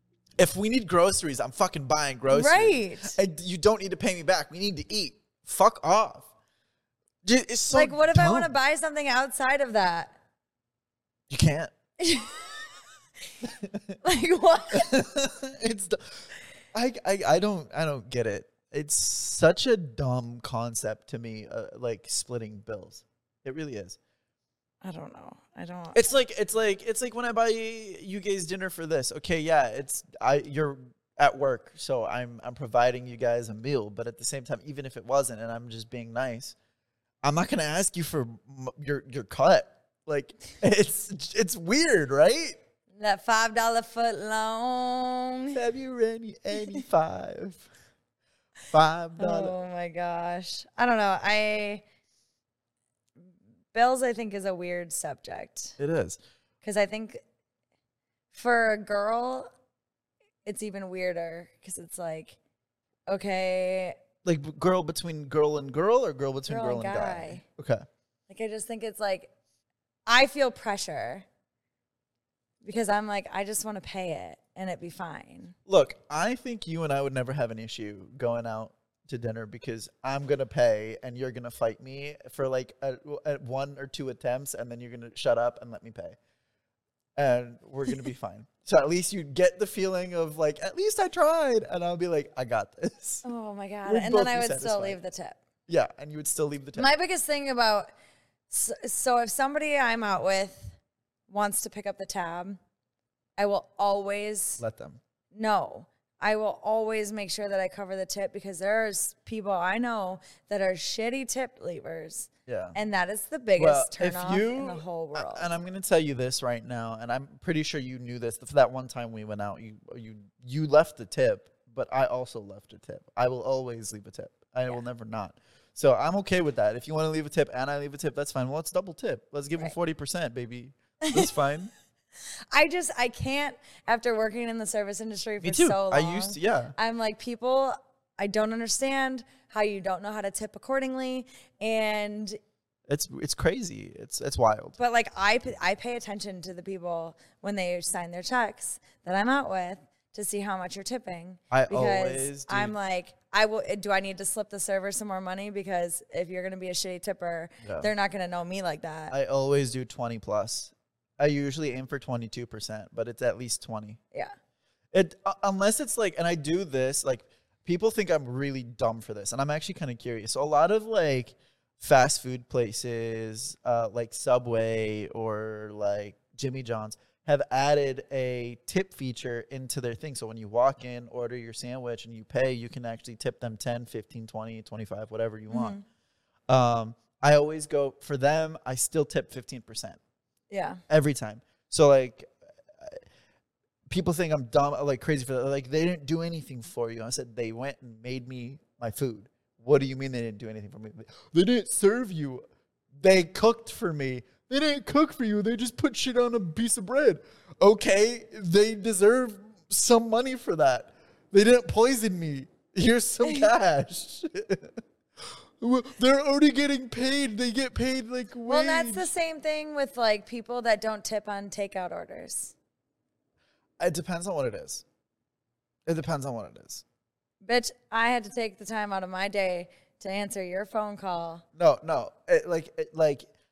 If we need groceries, I'm fucking buying groceries. Right. And you don't need to pay me back. We need to eat. Fuck off. Dude, It's so like what if I want to dumb. buy something outside of that? You can't. Like what? it's the, I, I I don't I don't get it. It's such a dumb concept to me, uh, like splitting bills. It really is. I don't know. I don't It's like it's like it's like when I buy you guys dinner for this. Okay, yeah, it's I you're at work, so I'm I'm providing you guys a meal, but at the same time, even if it wasn't, and I'm just being nice, I'm not gonna ask you for m- your your cut. Like it's it's weird, right? that five dollar foot long. February 85. Five dollars. Oh my gosh. I don't know. I bills I think is a weird subject It is. cuz I think for a girl it's even weirder cuz it's like okay, Like b- girl between girl and girl or girl between girl, Girl and and guy? Okay. like I just think it's like I feel pressure because I'm like I just want to pay it and it be fine. Look, I think you and I would never have an issue going out to dinner because I'm going to pay and you're going to fight me for like a, a one or two attempts and then you're going to shut up and let me pay. And we're going to be fine. So at least you get the feeling of like, at least I tried. And I'll be like, I got this. Oh my god. We'd and then both I be would still satisfied. leave the tip. Yeah. And you would still leave the tip. My biggest thing about so, so if somebody I'm out with wants to pick up the tab, I will always let them. no. I will always make sure that I cover the tip because there's people I know that are shitty tip leavers, Yeah. and that is the biggest Well, turn if off you, in the whole a- world. And I'm going to tell you this right now, and I'm pretty sure you knew this. For that one time we went out, you you you left the tip, but I also left a tip. I will always leave a tip. I will never not. So I'm okay with that. If you want to leave a tip and I leave a tip, that's fine. Well, let's double tip. Let's give them Right. forty percent, baby. That's fine. I just I can't after working in the service industry for Me too. so long. I used to, yeah. I'm like, people, I don't understand how you don't know how to tip accordingly, and It's it's crazy. It's it's wild. But like I, p- I pay attention to the people when they sign their checks that I'm out with to see how much you're tipping. I always do. I'm like, I will. eh, Do I need to slip the server some more money? Because if you're gonna be a shitty tipper, Yeah. they're not gonna know me like that. I always do twenty plus. I usually aim for twenty two percent, but it's at least twenty. yeah. It uh, unless it's like, and I do this like people think I'm really dumb for this, and I'm actually kind of curious. So a lot of like fast food places, uh, like Subway or like Jimmy John's, have added a tip feature into their thing. So when you walk in, order your sandwich, and you pay, you can actually tip them 10, 15, 20, 25, whatever you want. Um, I always go for them. I still tip fifteen percent Yeah. every time. So like, I- people think I'm dumb, like crazy for that. Like they didn't do anything for you. I said they went and made me my food. What do you mean they didn't do anything for me? They didn't serve you. They cooked for me. They didn't cook for you. They just put shit on a piece of bread. Okay, they deserve some money for that. They didn't poison me. Here's some cash. Well, They're already getting paid. They get paid like wage. Well, that's the same thing with like people that don't tip on takeout orders. It depends on what it is. It depends on what it is. Bitch, I had to take the time out of my day to answer your phone call. No, no. It, like, it, like,